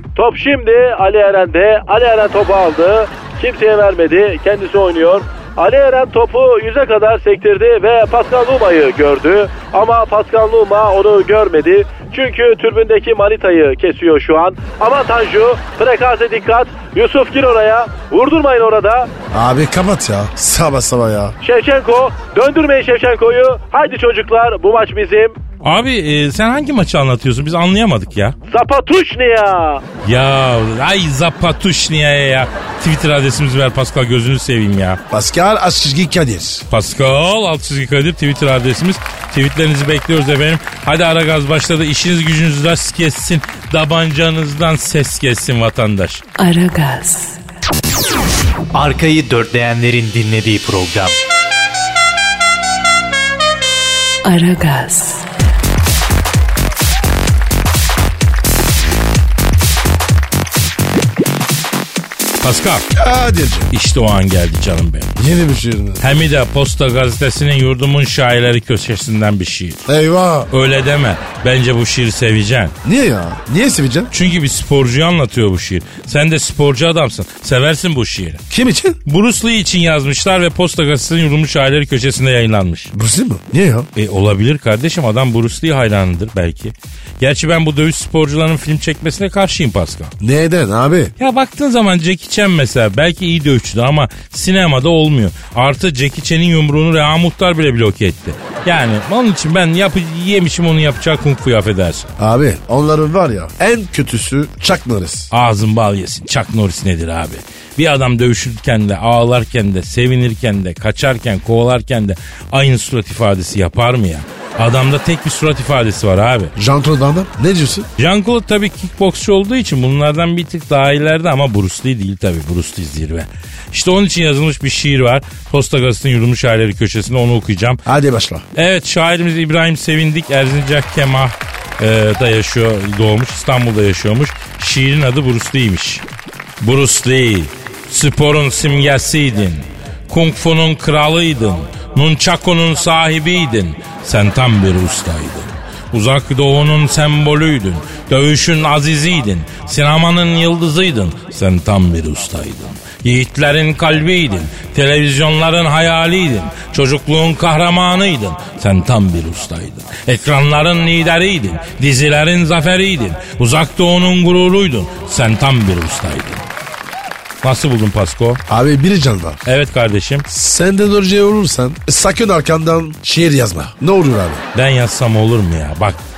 Top şimdi Ali Eren'de. Ali Eren topu aldı. Kimseye vermedi. Kendisi oynuyor. Ali Eren topu yüze kadar sektirdi ve Pascal Numa'yı gördü. Ama Pascal Numa onu görmedi. Çünkü türbündeki manitayı kesiyor şu an. Ama Tanju frekansa dikkat. Yusuf gir oraya. Vurdurmayın orada. Abi kapat ya. Sabah sabah ya. Şevçenko döndürmeyin Şevçenko'yu. Haydi çocuklar bu maç bizim. Abi e, sen hangi maçı anlatıyorsun? Biz anlayamadık ya. Zapatuşnia. Ya ay Zapatuşnia'ya ya. Twitter adresimizi ver Pascal gözünü seveyim ya. Pascal Aşçı Kadir. Pascal alt çizgi Kadir Twitter adresimiz. Tweetlerinizi bekliyoruz efendim. Hadi ara gaz başladı. İşiniz gücünüz rast kessin. Dabancanızdan ses kessin vatandaş. Aragaz, Arkayı dörtleyenlerin dinlediği program. Aragaz, Pascal Kadir. işte o an geldi canım benim. Yeni bir şiirini. Hemide Posta Gazetesi'nin yurdumun şairleri köşesinden bir şiir. Eyvah. Öyle deme. Bence bu şiiri seveceksin. Niye ya? Niye seveceksin? Çünkü bir sporcuyu anlatıyor bu şiir. Sen de sporcu adamsın. Seversin bu şiiri. Kim için? Bruce Lee için yazmışlar ve Posta Gazetesi'nin yurulmuş aileleri köşesinde yayınlanmış. Burası mı? Niye ya? E olabilir kardeşim adam Bruce Lee hayranıdır belki. Gerçi ben bu dövüş sporcularının film çekmesine karşıyım Pascal. Neden abi? Ya baktığın zaman Jackie Chan mesela belki iyi dövüşçüdü ama sinemada olmuyor. Artı Jackie Chan'in yumruğunu Reha Muhtar bile bloke etti. Yani onun için ben yapı yemişim onu yapacağı kung fu affedersin. Abi onların var ya en kötüsü Chuck Norris. Ağzın bal yesin. Chuck Norris nedir abi? Bir adam dövüşürken de, ağlarken de, sevinirken de, kaçarken, kovalarken de aynı surat ifadesi yapar mı ya? Adamda tek bir surat ifadesi var abi. Jean Claude Van Damme ne diyorsun? Jean-Claude tabii kickboksçu olduğu için bunlardan bir tık daha ileride ama Bruce Lee değil tabii. Bruce Lee zirve. İşte onun için yazılmış bir şiir var. Posta Gazetesi'nin yurulmuş aileleri köşesinde onu okuyacağım. Hadi başla. Evet şairimiz İbrahim Sevindik Erzincak Kemah e, da yaşıyor, doğmuş İstanbul'da yaşıyormuş. Şiirin adı Bruce Lee'ymiş. Bruce Lee, sporun simgesiydin. Kung Fu'nun kralıydın. Nunchaku'nun sahibiydin. Sen tam bir ustaydın. Uzak doğunun sembolüydün. Dövüşün aziziydin. Sinemanın yıldızıydın. Sen tam bir ustaydın. Yiğitlerin kalbiydin. Televizyonların hayaliydin. Çocukluğun kahramanıydın. Sen tam bir ustaydın. Ekranların lideriydin. Dizilerin zaferiydin. Uzak doğunun gururuydun. Sen tam bir ustaydın. Nasıl buldun Pasko? Abi biri can var. Evet kardeşim. Senden önce olursan sakın arkandan şiir yazma. Ne olur abi? Ben yazsam olur mu ya? Bak